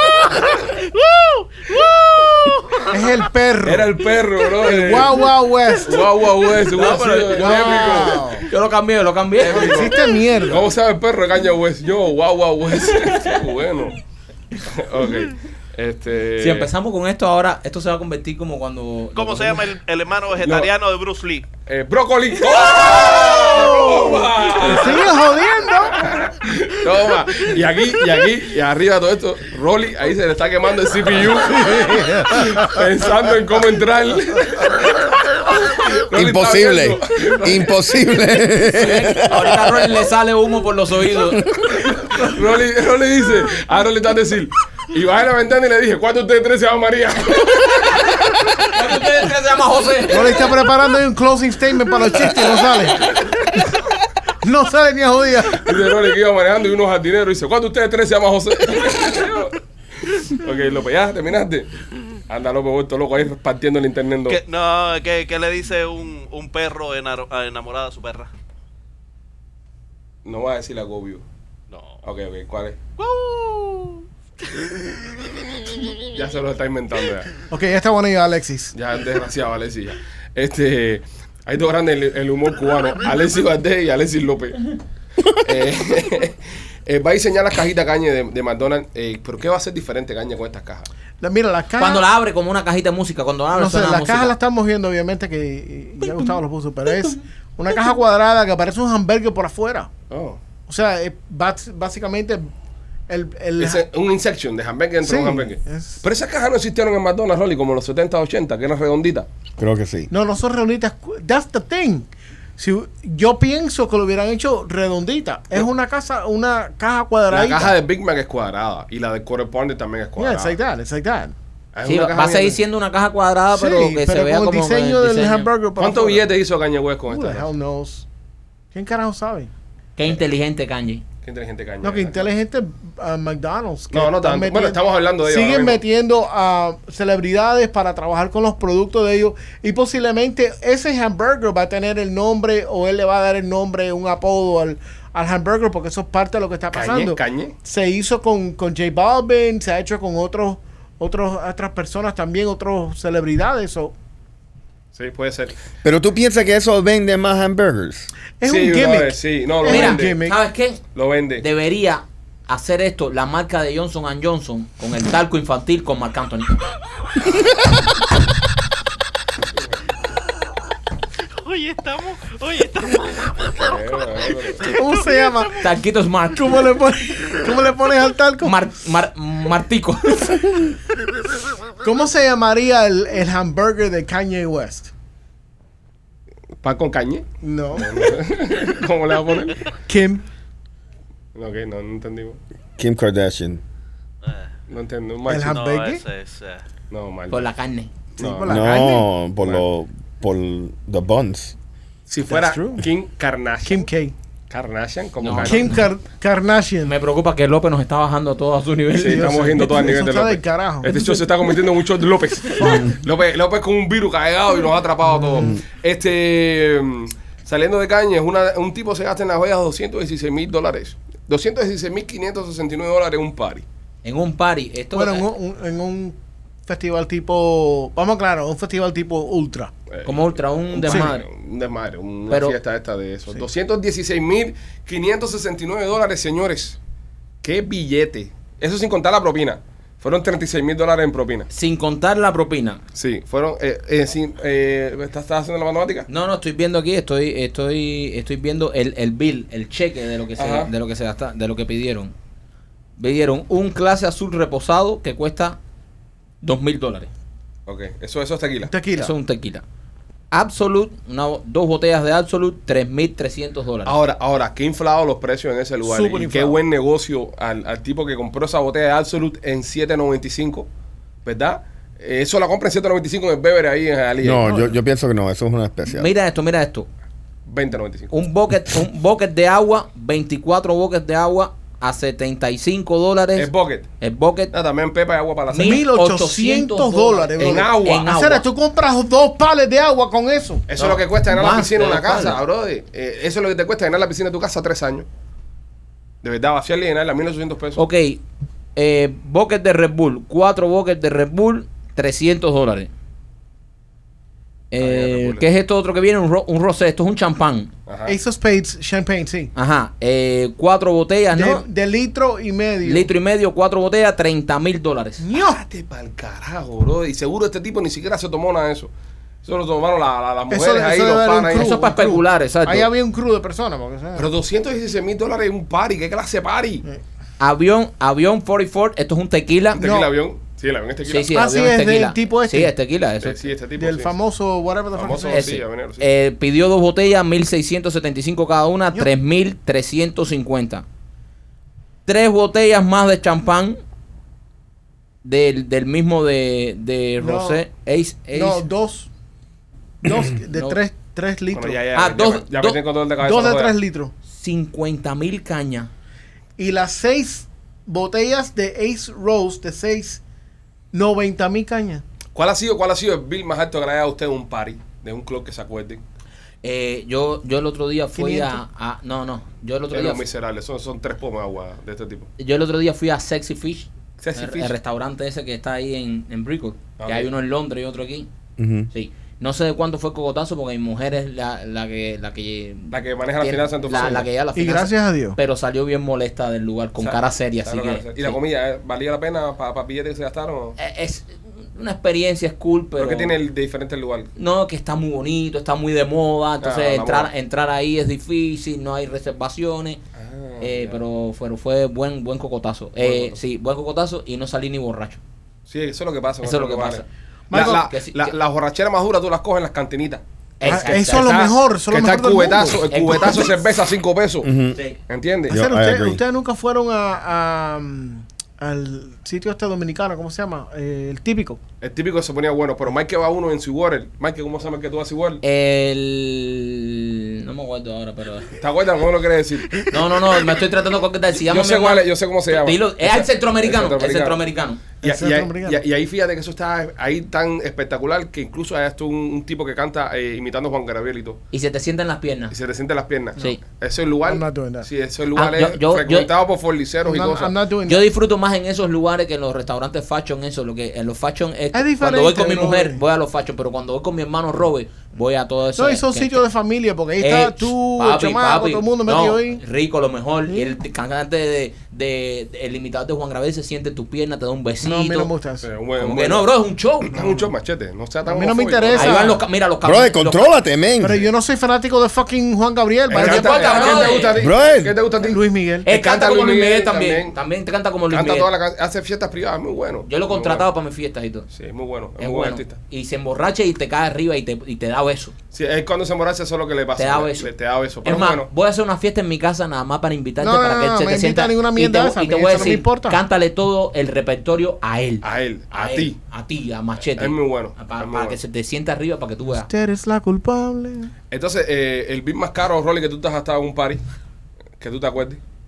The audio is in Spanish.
Es el perro. Era el perro, bro. El Wow Wow West. Wow, wow, West. hubiera No, pero- sido épico. Wow. Yo lo cambié, lo cambié. Hiciste mierda. ¿Cómo sabe el perro de Caña West? Yo, wow, wow, West. Qué bueno. ok. Este. Si empezamos con esto ahora, esto se va a convertir como cuando. ¿Cómo se llama el, el hermano vegetariano de Bruce Lee? Eh, ¡Brócoli! ¡Toma! Sigue jodiendo. Toma. Y aquí, y aquí, y arriba todo esto. Rolly, ahí se le está quemando el CPU. pensando en cómo entrar. Rolly está Imposible. viendo. Imposible. Ahorita a Rolly le sale humo por los oídos. Rolly, Rolly dice, a Rolly está a decir. Y bajé la ventana y le dije, ¿cuánto ustedes tres se llama María? ¿Cuál de ustedes tres se llama José? No le está preparando ahí un closing statement para los chistes y no sale. No sale ni a jodida. Dice Rolly que iba manejando y unos jardineros dice, ¿cuánto ustedes tres se llama José? ok, López, ya terminaste. Anda, López, vuelto loco ahí partiendo el internet. en dos. ¿Qué, no, ¿qué, qué le dice un, un perro ena- enamorado de su perra? No va a decir agobio. No. Ok, ok, ¿cuál es? ya se lo está inventando ya. Ok, ya está bueno ya, Alexis. Ya, desgraciado, Alexis. ya. Este. Hay dos grandes en el, el humor cubano: Alexis Valdés y Alexis López. Eh, eh, va a diseñar las cajitas caña de, de McDonald's. eh, ¿Pero qué va a ser diferente caña con estas cajas? La- mira, las cajas. Cuando la abre como una cajita de música, cuando la abre no sé, suena las música. cajas las estamos viendo, obviamente, que y- y ya Gustavo lo puso, pero es una caja cuadrada que parece un hamburger por afuera. Oh. O sea, es bas- básicamente el. el Es un Inception de hamburger dentro de un Sí, hamburger. es- Pero esas cajas no existieron en McDonald's, Rolly, como en los 70, 80, que eran redonditas. Creo que sí. No, no son redonditas. That's the thing. Si, yo pienso que lo hubieran hecho redondita. Es una casa, una caja La cuadradita. caja de Big Mac es cuadrada y la de Quarter Pounder también es Yeah, cuadrada. it's like that, it's like that. Es Sí, una va caja va a seguir bien- siendo una caja cuadrada, Ah, pero sí, que se pero vea con como el diseño del hamburger. para ¿Cuántos afuera. billetes hizo Kanye West con Who esta the caja? hell knows? ¿Quién carajo sabe? Qué inteligente, Kanye. Qué inteligente Kanye. No, que inteligente uh, McDonald's. que No, no están tanto. Bueno, estamos hablando de ellos Siguen ahora mismo. metiendo a celebridades para trabajar con los productos de ellos y posiblemente ese hamburger va a tener el nombre o él le va a dar el nombre, un apodo al, al hamburger porque eso es parte de lo que está Kanye, pasando. Kanye. Se hizo con, con J Balvin, se ha hecho con otros, otros, otras personas también, otros celebridades. o Sí, puede ser. Pero tú piensas que eso vende más hamburgers. es sí, un brother, gimmick. sí, no, lo Es un Mira, vende. gimmick. ¿sabes qué? Lo vende. Debería hacer esto la marca de Johnson Johnson con el talco infantil con Marc Anthony. Oye, estamos, oye, estamos. ¿Cómo se llama? Talquito Smart. ¿Cómo le, pones, ¿Cómo le pones al talco? Mar- Mar- Martico. ¿Cómo se llamaría el, el hamburger de Kanye West? ¿Pan con Kanye? No. ¿Cómo le va a poner? Kim. Ok, no, no entendimos. Kim Kardashian. No entiendo. Macho. El no, ham- No, ¿Becky? ese es. eh, mal. Con la carne. Sí, No, por la carne. No, por lo por the buns. Si fuera That's true. Kim Kardashian. Kim K. Kardashian, como No. Kanye. Kim Kar- Kardashian. Me preocupa que López nos está bajando todo a su nivel. Sí, estamos yendo todo al nivel de Eso está López. del carajo. Mm. Este show se está convirtiendo en un show de López. López. López con un virus cargado y nos ha atrapado a todos. Este, mm, saliendo de cañas, una- un tipo se gasta en Las Vegas 216 mil dólares. 216 mil 569 dólares en un party. En un party. Esto Bueno, en eh, un, un- en un festival tipo. Vamos claro, un festival tipo ultra. Eh, como ultra, un desmadre. Sí, un desmadre, una Pero- fiesta esta de eso. 216 mil 569 dólares, señores. Qué billete. Eso sin contar la propina. Fueron 36 mil dólares en propina. Sin contar la propina. Sí, fueron. Eh, eh, sin- eh, ¿estás, estás haciendo la matemática? No, no, estoy viendo aquí, estoy, estoy, estoy viendo el, el bill, el cheque de lo que se, Ajá. de lo que se gasta, de lo que pidieron. Pidieron un clase azul reposado que cuesta dos mil dólares. Ok, eso, eso es tequila. Tequila. Eso es un tequila. Absolute, una, dos botellas de Absolute, 3.300 dólares. Ahora, ahora, qué inflados los precios en ese lugar. Súper y qué inflado. buen negocio al, al tipo que compró esa botella de Absolute en 7.95, ¿verdad? Eh, Eso la compra en 7.95 en el Beber ahí en Jalía. No, yo, yo pienso que no, eso es una especial. Mira esto, mira esto. 20.95. Un bucket, un bucket de agua, 24 buckets de agua a 75 Uh, dólares. Es bucket. El bucket Ah, también pepa y agua para la Mil- cena. 1800 dólares, En brother. agua. En Acera, agua. Ah, tú compras dos pales de agua con eso. Eso es No, lo que cuesta llenar la más piscina en de una dos casa, palos. brother. Eh, eso es lo que te cuesta llenar la piscina de tu casa tres años. De verdad, vaciarla y llenarla, 1.800 pesos. Ok, eh, bucket de Red Bull, cuatro buckets de Red Bull, 300 dólares. bien, Eh, República. ¿Qué es esto otro que viene? Un, ro- un rosé. Esto es un champán. Ajá. Ace of Spades, champagne, sí. Ajá. Eh, cuatro botellas, De, ¿no? de litro y medio. Litro y medio, cuatro botellas, 30 mil dólares. Vete pa'l carajo, bro. Y seguro este tipo ni siquiera se tomó nada de eso. Eso lo tomaron la- la- las Eso- mujeres ahí, eso los debe haber un panas ahí. Eso es club. para especular, exacto. Ahí había un crew de personas. Porque, o sea, Pero 216 mil dólares en un party. ¿Qué clase de party? Mm. Avión, avión 44. Esto es un tequila. Tequila No. avión. Sí, Este el avión es tequila. Sí, sí, Ah, avión sí, es del tequila. tipo este. Sí, es tequila. Eso Eh, sí, este tipo. del sí. famoso whatever the fuck Famoso, it is. sí, Ese. habanero, sí. Eh, pidió dos botellas, 1.675 cada una, Yo- 3.350. Tres botellas más de champán del, del mismo de, de No. Rosé. Ace, Ace. No, dos. Dos de No. tres, tres litros. Bueno, ya, ya, Ah, ya, dos- me- ya dos- me tengo dolor de cabeza. dos de joder. tres litros. 50.000 cañas. Y las seis botellas de Ace Rose de seis, 90 mil cañas. ¿Cuál ha sido, cuál ha sido el bill más alto que le haya dado usted en un party? De un club que se acuerden. Eh, yo, yo el otro día fui a, 500. a- No, no. Yo el otro Es día... los miserables. Son, son tres pomas de agua de este tipo. Yo el otro día fui a Sexy Fish. Sexy el, Fish. el restaurante ese que está ahí en, en Brickell, Ok. Que hay uno en Londres y otro aquí. Ujú. Sí. No sé de cuánto fue el cocotazo porque mi mujer es la, la que... La que, La que maneja la tiene- finanza en tu la, oficina. la que lleva la Y finanza. gracias a Dios. Pero salió bien molesta del lugar, con Sa- cara seria, Sabe así lo que... que hace. ¿Y la sí. comida? eh? ¿Valía la pena para billetes que se gastaron? o? Eh, Es una experiencia, es cool, pero... ¿Pero qué tiene el de diferente lugar? No, que está muy bonito, está muy de moda, entonces Ah, la moda. Ah, entrar, entrar ahí es difícil, no hay reservaciones, eh, ya. pero fue, fue buen buen cocotazo. Eh, cocotazo. Sí, buen cocotazo y no salí ni borracho. Sí, eso es lo que pasa. con Eso es lo estos que lugares. pasa. La- Michael, la- que si- la- que- Las borracheras más duras tú las coges en las cantinitas. Ah, Exacto. eso es lo Está- mejor, eso es que lo está mejor el del cubetazo, mundo. el cubetazo de cerveza a cinco pesos. Ujú. Sí. ¿Entiendes? Yo- Hacer, I usted- agree. ustedes nunca fueron a, a, mm, al sitio este dominicano, ¿cómo se llama? Eh, el típico. El típico se ponía bueno, pero Mike va uno en Seawater. Mike, ¿cómo se llama el que tú vas a Seawater? El... No me acuerdo ahora, pero... Eh, ¿Te acuerdas? ¿Cómo lo quieres decir? No, no, no, me estoy tratando de concretar. Si Yo llámame sé, más- cuál es, yo sé cómo se llama. Dilo, es el centroamericano, el centroamericano. Y, El y- centroamericano. y- y ahí fíjate que eso está ahí tan espectacular que incluso hay hasta un, un tipo que canta eh, imitando a Juan Gabriel y todo. Y se te sientan las Y piernas. se te sienten las piernas. Sí. Eso es el I'm not lugar. doing that. Sí, eso es lugar Ah, es yo- yo- yo- frecuentado por forliceros I'm y not- cosas. I'm not doing Yo that. disfruto más en esos lugares que en los restaurantes fashion, eso, lo que en los fashion es, Es cuando voy con mi diferente, mujer, brother. voy a los fashion, pero cuando voy con mi hermano Robert, voy a todo eso. No, y son que- sitios que- de familia, porque ahí está Eh, tú, papi, el chamaco, papi, todo el mundo no, metido ahí. Rico, lo mejor. Y el t- cantante de, de- de- el imitador de Juan Gravel se siente en tu pierna, te da un besito. No, a mí no me gusta eso. Sí, un buen- Como un que buen- no, bro, es un show. Es un show machete. No sea tan A mí no me homofóbico. interesa. Ahí van los, ca- mira, los cam- Brother, los- contrólate, men. Pero yo no soy fanático de fucking Juan Gabriel. Me vaya encanta- importa, ¿a brother. ¿Qué te gusta a ti? Brother. ¿Qué te gusta a ti? Luis Miguel. Él canta, Eh, Canta como Luis Luis Miguel Miguel también. también. También, te canta como Luis Canta Miguel. toda la can- hace fiestas privadas, muy bueno. Yo lo Muy contrataba bueno. para mis fiestas y todo. Sí, es muy bueno, es, muy Es buen bueno. artista. Y se emborracha y te cae arriba y te, y te da beso. Sí, es cuando se emborracha, eso es lo que le pasa. Te da le- beso. le- te da beso. Pero es más, bueno, voy a hacer una fiesta en mi casa nada más para invitarte No, no, para que no, él se no te me invita sienta. a ninguna mierda y te, esa, y te a mí voy a eso no me decir, importa. cántale todo el repertorio a él. a él, a, él, ti. A ti, a Machete. Es muy bueno, Pa- es Para, muy que bueno. se te sienta arriba para que tú veas. Usted es la culpable. Entonces, eh, el beat más caro, Rolly, que tú te has gastado en un party, que tú te acuerdes.